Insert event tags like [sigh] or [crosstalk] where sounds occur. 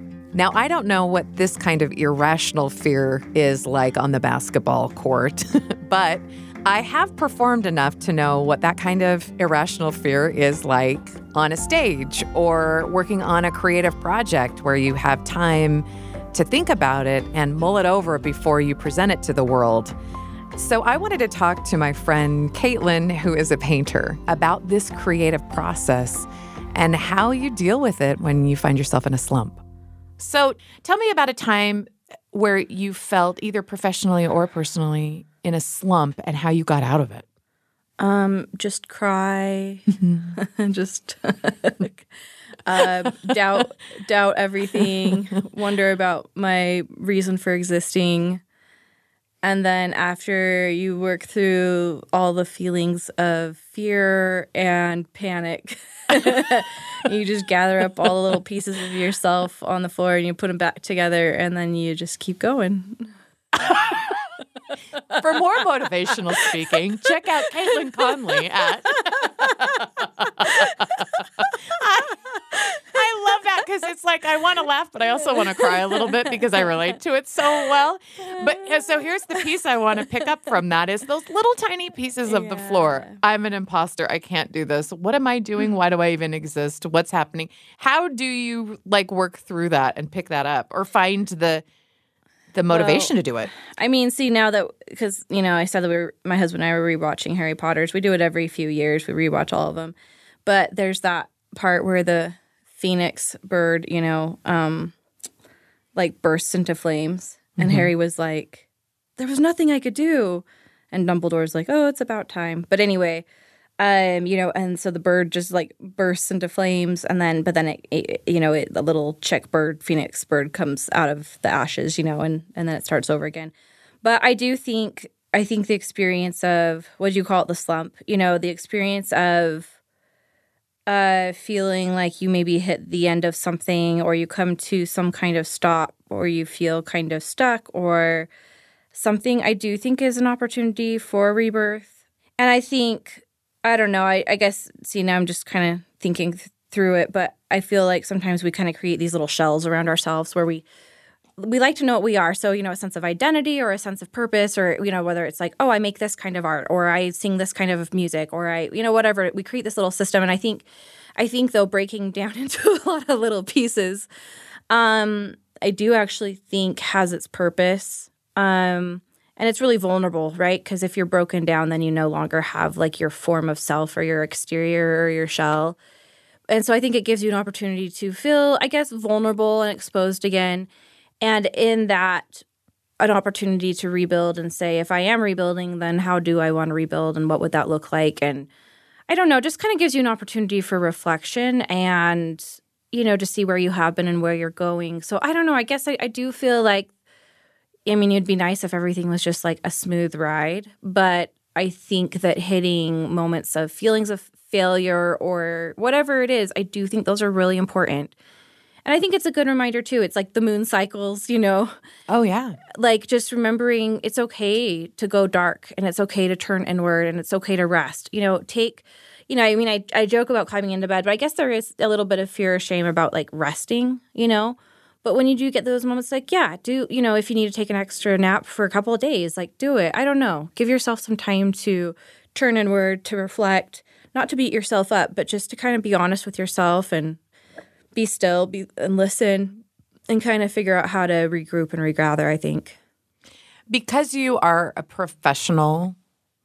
Now, I don't know what this kind of irrational fear is like on the basketball court, [laughs] but I have performed enough to know what that kind of irrational fear is like on a stage or working on a creative project where you have time to think about it and mull it over before you present it to the world. So, I wanted to talk to my friend Caitlin, who is a painter, about this creative process and how you deal with it when you find yourself in a slump. So, tell me about a time where you felt either professionally or personally in a slump and how you got out of it. Um, just cry, and [laughs] just [laughs] uh, doubt, doubt everything, [laughs] wonder about my reason for existing, and then after you work through all the feelings of fear and panic, [laughs] you just gather up all the little pieces of yourself on the floor and you put them back together, and then you just keep going. [laughs] For more motivational speaking, check out Caitlin Connolly at. I love that because it's like I want to laugh, but I also want to cry a little bit because I relate to it so well. But uh, so here's the piece I want to pick up from that is those little tiny pieces of the floor. I'm an imposter. I can't do this. What am I doing? Why do I even exist? What's happening? How do you like work through that and pick that up or find the the motivation Well, to do it? I mean, see now that because you know I said that we were my husband and I were rewatching Harry Potter's. We do it every few years. We rewatch all of them, but there's that part where the phoenix bird, you know, um, like bursts into flames, and Mhm. Harry was like, "There was nothing I could do," and Dumbledore's like, "Oh, it's about time." But anyway. Um, you know, and so the bird just like bursts into flames, and then, but then it, it you know, it, the little chick bird, phoenix bird, comes out of the ashes, you know, and and then it starts over again. But I do think, I think the experience of what do you call it, the slump, you know, the experience of uh, feeling like you maybe hit the end of something or you come to some kind of stop or you feel kind of stuck or something, I do think is an opportunity for rebirth. And I think, I don't know, I, I guess, see, now I'm just kind of thinking th- through it, but I feel like sometimes we kind of create these little shells around ourselves where we we like to know what we are. So, you know, a sense of identity or a sense of purpose, or, you know, whether it's like, oh, I make this kind of art, or I sing this kind of music, or I, you know, whatever. We create this little system. And I think, I think though, breaking [laughs] down into a lot of little pieces, um, I do actually think has its purpose. Um, and it's really vulnerable, right? Because if you're broken down, then you no longer have like your form of self or your exterior or your shell. And so I think it gives you an opportunity to feel, I guess, vulnerable and exposed again and in that, an opportunity to rebuild and say, if I am rebuilding, then how do I want to rebuild and what would that look like? And I don't know, just kind of gives you an opportunity for reflection and, you know, to see where you have been and where you're going. So I don't know. I guess I, I do feel like, I mean, it'd be nice if everything was just like a smooth ride, but I think that hitting moments of feelings of failure or whatever it is, I do think those are really important. And I think it's a good reminder too. It's like the moon cycles, you know. Oh yeah. Like just remembering it's okay to go dark and it's okay to turn inward and it's okay to rest. You know, take you know, I mean I I joke about climbing into bed, but I guess there is a little bit of fear or shame about like resting, you know. But when you do get those moments, like, yeah, do, you know, if you need to take an extra nap for a couple of days, like, do it. I don't know. Give yourself some time to turn inward, to reflect, not to beat yourself up, but just to kind of be honest with yourself and be still be, and listen and kind of figure out how to regroup and regather, I think. Because you are a professional